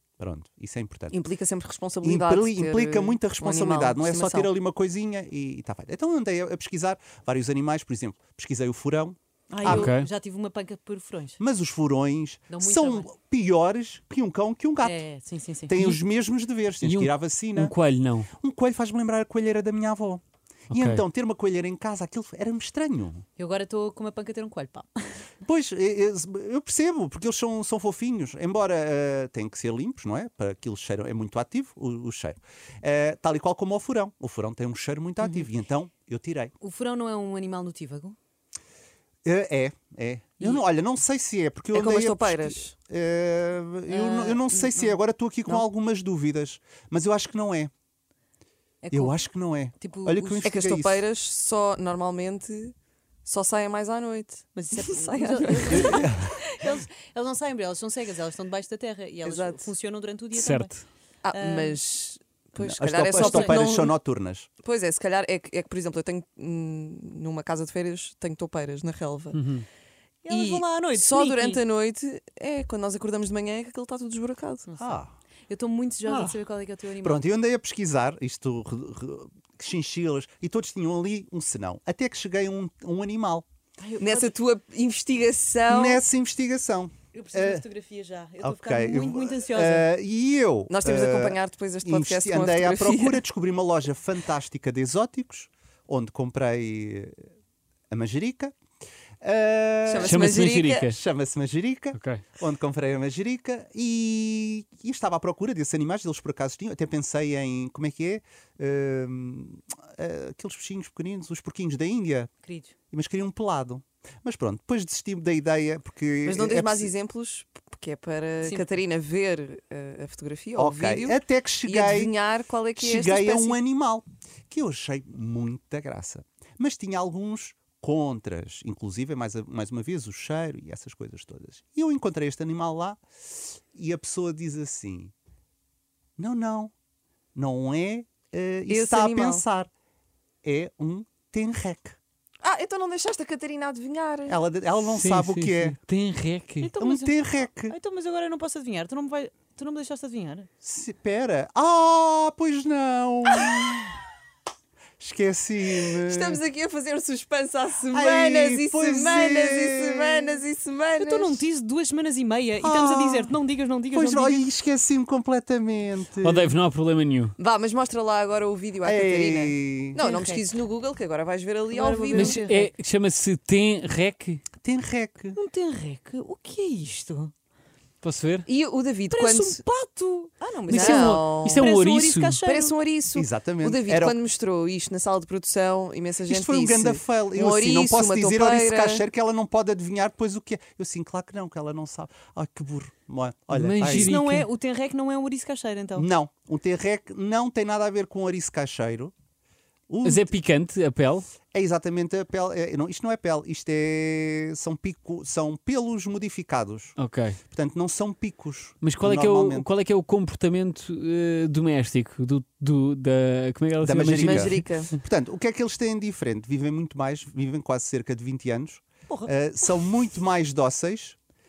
Pronto, isso é importante. Implica sempre responsabilidade. Impli- ter, implica eh, muita um responsabilidade, animal de não é só ter estimação. ali uma coisinha e está feito. Então andei a, a pesquisar vários animais, por exemplo, pesquisei o furão, Ai, Ah, eu ok. já tive uma panca por furões. mas um os furões Dão muito são trabalho. piores que um cão que um gato. É, sim, sim, sim. Têm os mesmos deveres, tens E que um- ir à Um vacina. coelho, não. Um coelho faz-me lembrar a coelheira da minha avó. E Ok. então ter uma coelheira em casa, aquilo era-me estranho. Eu agora estou com uma panca a ter um coelho. Pá. Pois, é- é- eu percebo, porque eles são, são fofinhos, embora eh, têm que ser limpos, não é? Para aquilo cheiro é muito ativo, o, o cheiro. Eh, tal e qual como o furão. O furão tem um cheiro Uhum. muito ativo, e então eu tirei. O furão não é um animal notívago? Eh, é, é. Eu não, olha, não sei se é, porque eu É como andei as Ah, a pesqui- toupeiras. Eh, eu, não- eu não sei se é, agora estou aqui com algumas dúvidas, mas eu acho que não é. É Eu co- acho que não é. Tipo, olha que eu os- É que as investiguei isso. toupeiras só, normalmente, só saem mais à noite. Mas isso é Sai mas à eles- eles, eles não saem, elas são cegas, elas estão debaixo da terra e elas Exato. funcionam durante o dia. também. Certo. Ah, mas. Pois, se As, calhar toupe- é as só porque toupeiras não- são noturnas. Pois é, se calhar é que, é que, por exemplo, eu tenho hum, numa casa de férias, tenho toupeiras na relva. Uhum. E elas vão lá à noite. Só durante a noite é quando nós acordamos de manhã é que aquilo está tudo esburacado. Ah. Eu estou muito desejosa de saber qual é que é o teu animal. Pronto, eu andei a pesquisar isto, re- re- chinchilas, e todos tinham ali um senão. Até que cheguei a um, um animal Ai, eu, Nessa tua investigação, nessa investigação. eu preciso de eh, uma fotografia já. Eu estou a Ok, ficar eu- muito, muito ansiosa. eh, e eu. nós temos de eh, acompanhar depois este podcast investi- com a Andei à fotografia. procura, descobri uma loja fantástica de exóticos, onde comprei eh, a manjerica. Eh, Chama-se Chama-se Manjerica. manjerica. Chama-se manjerica. Ok. onde comprei a manjerica e, e estava à procura desses animais, eles por acaso tinham. Até pensei em como é que é hum, ah, aqueles peixinhos pequeninos, os porquinhos da Índia, Queridos. mas queria um pelado. Mas pronto, depois desisti da ideia porque. Mas não é tens mais preciso- exemplos, porque é para Sim. Catarina ver eh, a fotografia ou o Ok, vídeo até que e cheguei, adivinhar qual é que é esta cheguei a espécie. um animal que eu achei muita graça, mas tinha alguns contras, inclusive, mais, a- mais uma vez, o cheiro e essas coisas todas. E eu encontrei este animal lá e a pessoa diz assim: Não, não, não é eh, isso Esse está animal. a pensar. É um tenrec. Ah, então não deixaste a Catarina adivinhar. Ela, ela não Sim, sabe o sim, que sim. é. Tem rec. Então, Um mas eu- tenrec. Ah, então, mas agora eu não posso adivinhar. Tu não me, vai... tu não me deixaste adivinhar? Se- Espera. Ah, pois não. Esqueci-me. Estamos aqui a fazer suspense há semanas e pois semanas é. e semanas e semanas. Eu estou num tease de duas semanas e meia e estamos a Ah. dizer-te: não digas, não digas, Pois não não, digas. e esqueci-me completamente. Ó, Oh, Dave, não há problema nenhum. Vá, mas mostra lá agora o vídeo à Catarina. Ei, é Não, não Tem pesquises no Google, que agora vais ver ali Agora ao vou vivo. ver. Mas é, chama-se Tem Rec. Tem rec. Um tenrec? O que é isto? Posso ver? E o David, Parece quando. um pato! Ah, não, mas Mas Isso é um- Não. isso Parece é um um ouriço. ouriço cacheiro. Parece um ouriço. Exatamente. O David, Era- quando mostrou isto na sala de produção, imensa gente Isto foi um disse, grande fail. Eu um assim, não ouriço, posso uma dizer toupeira. Ouriço Cacheiro que ela não pode adivinhar depois o que é. Eu assim, claro que não, que ela não sabe. Ai, que burro. Mo- Olha, Mas ai, Hum. Isso giro. não Rica. é, o tenrec não é um ouriço cacheiro, então. não, o T-Rec não tem nada a ver com Ouriço Cacheiro. O- Mas é picante a pele. É exatamente a pele. é- não, isto não é pele, isto é. São, pico, são pelos modificados. Ok. Portanto, não são picos. Mas qual é que é o, normalmente. qual é que é o comportamento eh, doméstico do, do- da como é que ela se Da chama? manjerica. Manjerica. Portanto, o que é que eles têm de diferente? Vivem muito mais, vivem quase cerca de 20 anos. Porra. Uh, são muito mais dóceis